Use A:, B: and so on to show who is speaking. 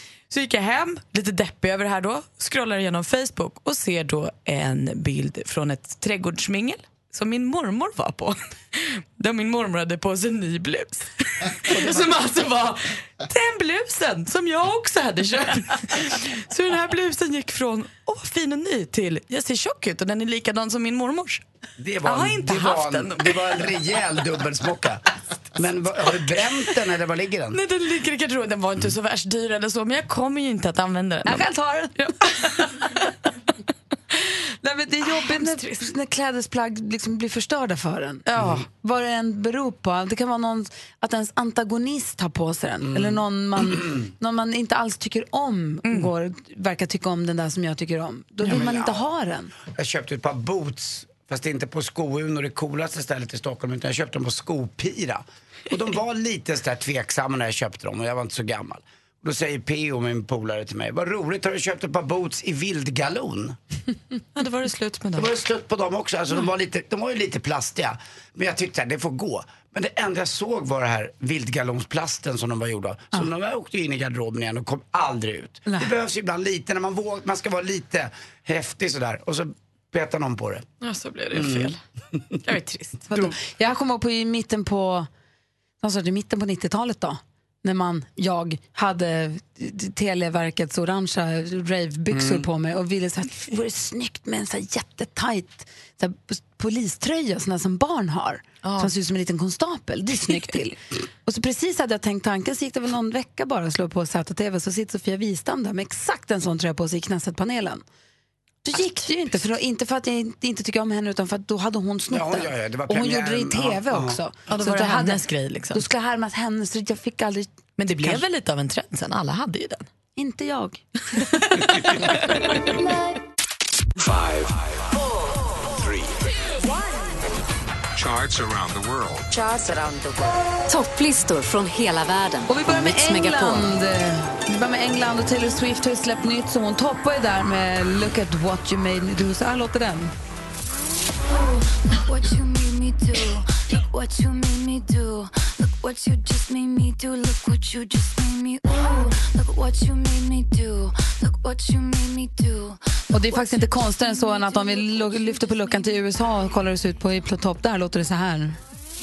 A: Så gick jag hem, lite deppig över det här då, scrollar igenom Facebook och ser då en bild från ett trädgårdsmingel som min mormor var på. Där min mormor hade på sig en ny blus. Som alltså var den blusen som jag också hade köpt. Så den här blusen gick från åh vad fin och ny till jag ser tjock ut och den är likadan som min mormors.
B: Det var
A: jag har
B: en-
A: inte
B: det
A: haft
B: var en,
A: den.
B: Det var en rejäl dubbelsmocka. Men vad- har du bränt den eller var ligger den?
A: Nej, den ligger i garderoben. Den var inte så värst dyr eller så, men jag kommer ju inte att använda den. Jag själv tar den.
C: Nej, men det är
B: Ah,
C: jobbigt när, när klädesplagg liksom blir förstörda för en. Mm.
A: Ja.
C: Vad det än beror på. Det kan vara någon, att ens antagonist har på sig den.
B: Mm.
C: Eller någon man, någon man inte alls tycker om går, verkar tycka om den där som jag tycker om. Då
B: Mm. Ja,
C: vill
B: men
C: man inte
B: ja.
C: ha den.
B: Jag köpte ett par boots, fast inte på Skouno, det coolaste stället i Stockholm, utan jag köpte dem på Skopira. Och de var lite sådär tveksamma när jag köpte dem och jag var inte så gammal. Då säger P.O. min polare till mig, vad roligt, har du köpt ett par boots i vildgalon?
A: Ja, då var det slut med
B: Det
A: dem.
B: var ju slut på dem också, alltså, de, var lite, de var ju lite plastiga. Men jag tyckte att det får gå. Men det enda jag såg var det här vildgalonsplasten som de var gjorda av. Så de där åkte ju in i garderoben igen och kom aldrig ut. Det behövs ju ibland lite, när man, våg, man ska vara lite häftig sådär. Och så petar någon på det.
A: Ja, så blev det
B: Mm.
A: fel. Jag är trist.
C: Vadå? Jag kommer ihåg på i mitten på, alltså, i mitten på 90-talet då. När man, jag, hade t- Televerkets orangea ravebyxor
D: Mm.
C: på mig och ville så här, vore det snyggt med en så här jättetajt så här, p- poliströja, sån här som barn har. Som ser ut som en liten konstapel, det är snyggt till. och så precis hade jag tänkt tanken, så gick det väl någon vecka bara och slog på ZTV, så sitter Sofia Wistam där med exakt en sån tröja på sig i Knesset-panelen. Så gick det ju inte, för då, inte för att jag inte- inte tycker om henne utan för att då hade hon snott
B: Ja,
C: den.
B: ja, ja, det var
C: och hon gjorde
B: premiären.
C: det i tv
B: Ja, ja.
C: också.
A: Ja, då
C: Så
A: var
C: att
A: det
C: jag hade-
A: hennes grej liksom.
C: Då skulle jag härmas hennes, så jag fick aldrig...
A: Men det blev
C: Kanske-
A: väl lite av en trend sen? Alla hade ju den.
C: Inte jag.
E: Five, three, charts around the world.
F: Topplistor från hela världen.
C: Och vi börjar med
F: Mix Megapol.
C: England. Vi börjar med England och Taylor Swift har ju släppt nytt så hon toppar ju där med Look at what you made me do. Så här låter den.
G: Look what you made me do. Look what you made me do. Look what you just made me do. Look what you just made me. Ooh. Look what you made me do. Look what you made me do.
C: Och det är faktiskt inte konstigare än så än att om vi lo- lyfter på luckan till USA och kollar hur det ser ut på i pl- topp där låter det så här.